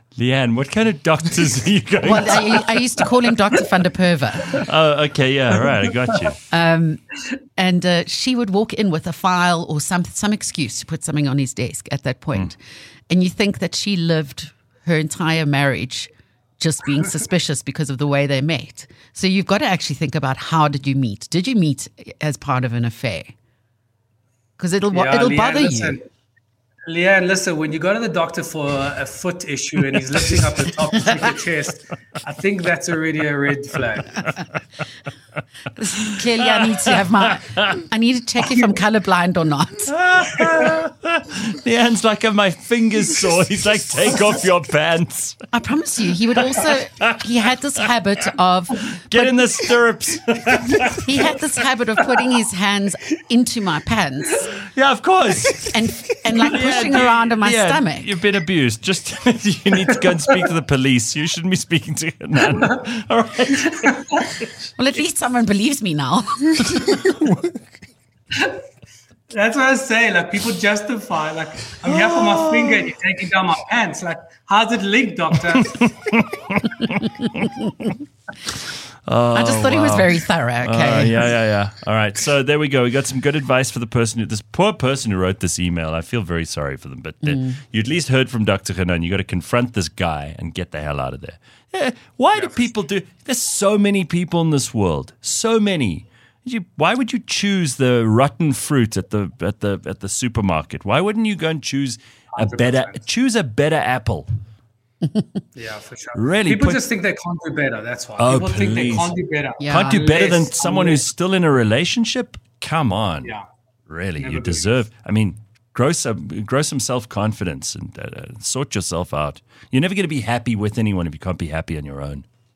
Leanne, what kind of doctors are you going Well, to? I, I used to call him Dr. van der Perver. Oh, okay, yeah, right, I got you. And uh, she would walk in with a file or some, some excuse to put something on his desk at that point. And you think that she lived her entire marriage just being suspicious because of the way they met. So you've got to actually think about how did you meet? Did you meet as part of an affair? Because it'll, Yeah, it'll Leanne, bother listen. you. Leanne, listen, when you go to the doctor for a foot issue and he's lifting up the top of your chest, I think that's already a red flag. Clearly, I need to have my, I need to check if I'm colorblind or not. Leanne's like, "Are my fingers sore?" He's like, "Take off your pants, I promise you, he would also, he had this habit of get in the stirrups." he had this habit of putting his hands into my pants yeah, of course. and and like pushing around on my Yeah, stomach. You've been abused. Just you need to go and speak to the police. You shouldn't be speaking to Hanan. All right. Well, at least someone believes me now. That's what I say. Like people justify, like I'm here for my finger and you're taking down my pants. Like, how's it linked, doctor? I just thought he was very thorough. Okay. Uh, yeah, yeah, yeah. All right. So there we go. We got some good advice for the person who, this poor person who wrote this email. I feel very sorry for them, but uh, you at least heard from Dr. Hanan. You got to confront this guy and get the hell out of there. Yeah, why do people do? There's so many people in this world. So many. You, why would you choose the rotten fruit at the at the at the supermarket? Why wouldn't you go and choose a better 100%. choose a better apple? yeah, for sure. Really People put- just think they can't do better. That's why. Oh, people think they can't do better. Yeah. Can't do better than Unless- someone who's still in a relationship? Come on. Yeah. Really, Never you believe. deserve. I mean, grow some, grow some self confidence and uh, uh, sort yourself out. You're never going to be happy with anyone if you can't be happy on your own.